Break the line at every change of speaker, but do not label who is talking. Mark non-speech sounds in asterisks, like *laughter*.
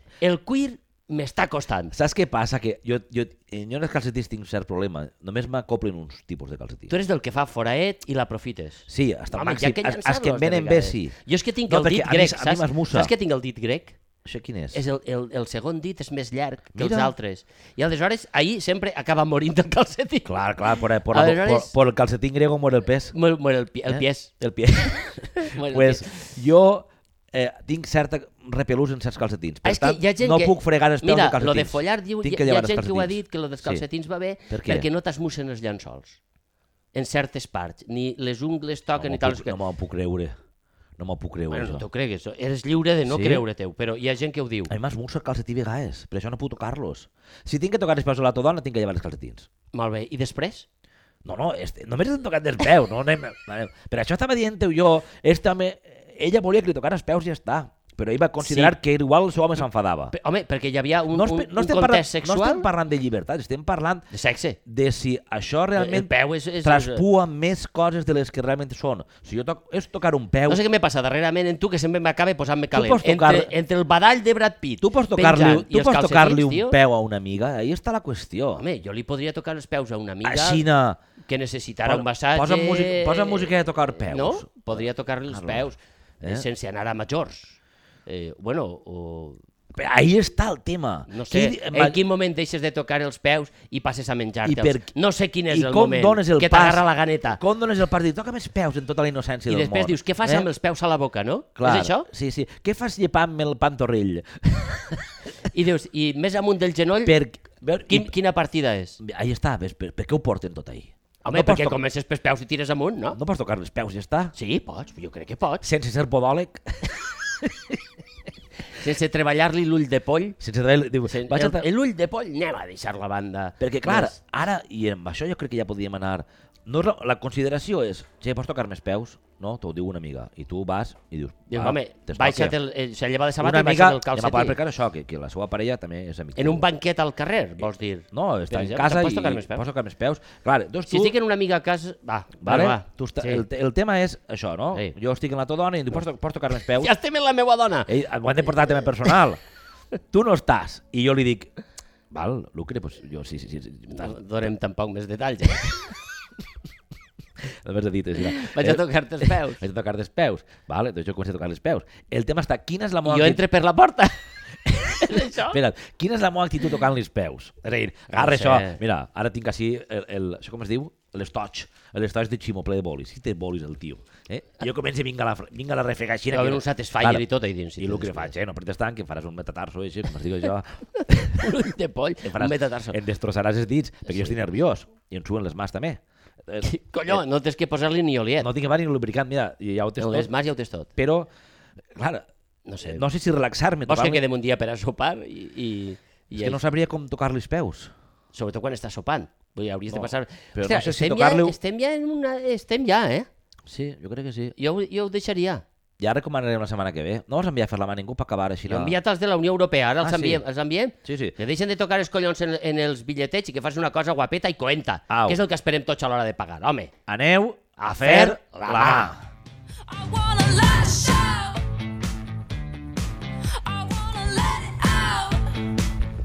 El cuir m'està costant.
Saps què passa? Que jo, jo, eh, jo en els calcetins tinc un cert problema. Només m'acoplen uns tipus de calcetins.
Tu eres del que fa foraet i l'aprofites.
Sí, hasta el
Home,
màxim.
ja que
els- els que
llançar-los
em
de
venen bé,
vegades.
sí.
Jo és que tinc
No,
el
perquè
dit
a mi-
grec,
a mi
saps?
m'esmussa.
Saps que tinc el dit grec?
Això quin és?
És el, el, el segon dit és més llarg que Mira. els
Mira.
altres. I aleshores, ahir sempre acaba morint el calcetí.
Clar, clar, por, por,
Aleshores-
por, por el calcetín griego muere el pes. eh?
Mor, mor el, pi- el pies.
El pie.
Bueno,
pues, jo eh, tinc certa repelús en certs calcetins. Per
Ah, és
tant,
que hi ha gent
no
que...
puc fregar els peus
Mira,
amb calcetins.
lo de follar, diu, hi,
tinc
hi ha
llevar els
gent que ho ha
calcetins.
dit, que lo dels
Sí.
calcetins va bé,
Per què?
perquè no t'esmussen els llençols en certes parts, ni les ungles toquen
no
i tal.
m'ho puc, no me'l puc creure. No me'l puc creure,
bueno, no
això.
t'ho cregues, eres lliure de no
Sí?
creure-teu, però hi ha gent que ho diu.
A mi m'esmussa el calcetí a vegades, per això no puc tocar-los. Si tinc que tocar els peus a la teva dona, tinc que llevar els calcetins.
Molt bé, i després?
No, no, este, només hem tocat dels peus. No, anem, anem. Per això estava dient jo, esta me... ella volia que li tocara els peus i ja està. Però ell va considerar
Sí.
sí. que igual el seu home s'enfadava.
Pe- Home, perquè hi havia un,
No,
un,
espe-
un
no, estem parlant,
context sexual...
sexual? no estem parlant de llibertat, estem parlant
De sexe.
de si això
El
realment
peu és- és-
traspua més coses de les que realment són. Si jo toc, és tocar un peu,
No sé què m'he passat darrerament en tu, que sempre m'acaba posant-me calent.
pots tocar-
entre, entre el badall de Brad Pitt,
tu pots tocar-li
penjant, i
tu
els
pots
calcetins,
tocar un
tio,
peu a una amiga, ahí està la qüestió.
Home, jo li podria tocar els peus a una amiga
Aixina,
que necessitarà
Posa-
un massatge...
posa música- posa música de tocar peus.
No? Podria tocar-li els
Carlos,
peus eh?
eh?
sense anar a majors. Eh, bueno, o...
ahí està el tema.
No sé, eh,
Qui-
en quin moment deixes de tocar els peus i passes a menjar-te'ls.
I per-
No sé quin és
i
el
com
moment
dones el
que
pas?
t'agarra la ganeta.
Com dones el partit? Toca més peus en tota la innocència
I
del
després
món. eh?"
dius, què fas amb els peus a la boca, no?
Clar,
És això?
Sí, sí. Què fas llepant-me el pantorrill?
I dius, i més amunt del genoll,
*laughs* per... Veure,
quin, quina partida és?
Ahí està, ves, per, per què ho porten tot ahí?
Home,
pots
perquè
tocar-
comences pels peus i tires amunt, no?
No pots tocar els peus, ja està.
Sí, pots, jo crec que pots.
Sense ser podòleg, *laughs*
Sense treballar-li l'ull de poll.
sense treballar... Diu,
sen-
vaig a...
el- L'ull de poll anem a deixar la banda.
Perquè, clar,
Més.
ara, i amb això jo crec que ja podíem anar... No, és la, la consideració és, si pots tocar més peus? No, t'ho diu una amiga. I tu vas i dius...
Diu,
"Ah,
home,
t'es
baixa't
tòquia".
el, eh, se lleva de
Una
sabata i baixa't
amiga,
el
Ja m'ha
calcetí.
parlat això, que, que la seva parella també és amiga.
En un banquet al carrer, vols dir?
No, està
Per
en
exemple,
casa
te'n
i
pots tocar més peus?
pots tocar més peus. Clar, doncs
Si
tu...
estic en una amiga a casa... Va,
Vale?
va, va.
Tu està,
Sí.
el, te- el tema és això, no?
Sí.
Jo estic en la teva dona i diu, pots, to- pots tocar més peus?
*laughs* Ja estem en la meua dona.
Ei, ho han de portar a tema
*laughs*
personal. tu no estàs. I jo li dic, val, Lucre, pues jo sí, sí, sí. sí
No
estàs,
donem tampoc més detalls. eh?
Només he dit, és veritat.
Vaig a
Eh,
tocar-te els peus.
Vaig a tocar dels peus. Vale, doncs jo començo a tocar els peus. El tema està, quina és la
I
meva
jo entre per la porta. És això?
Espera't, quina és la meva actitud tocant els peus? És a dir, agarra
No
no
sé.
això, mira, ara tinc així, el, el, això com es diu? L'estoig, l'estoig de ximo ple de bolis. Si té bolis el tio, eh? I jo començo, vinga la, fre- vinga la refregaixina.
Deu haver
que-
un Satisfyer i tot ahí dins, si
I el que
tens
faig, eh? No protestant, que em faràs un metatarso, eh, així, com es diu això.
L'ull de poll,
Em
*laughs* un metatarso.
Em destrossaràs els dits, perquè jo estic nerviós. I em suen les mans, també. Eh,
Colló, no tens que posar-li ni oliet.
No tinc abans ni lubricant, mira, i ja ho tens
No, és
tot.
mas ja ho tens tot.
Però, clar,
No sé.
no sé si relaxar-me.
Vols que
tocar-me-
quedem un dia per a sopar i... i, i
És que no sabria com tocar-li els peus.
Sobretot quan estàs sopant. Vull dir, hauries de
No,
passar...
però no sé si
estem, ja,
tocar-li-ho-
estem ja en una... Estem ja, eh?
Sí, jo crec que sí.
Jo, ho- jo ho deixaria.
Ja recomanarem la setmana que ve. No els enviar a fer la mà a ningú per acabar així.
Jo he
La...
enviat els de la Unió Europea, ara els,
Ah, sí?
enviem, els enviem.
Sí, sí.
Que deixen de tocar els collons en, en els bitlletets i que facin una cosa guapeta i coenta,
Au.
que és el que esperem tots a l'hora de pagar, home.
Aneu
A
a
fer
fer
la
la
mà.
mà.
I wanna lash Ah.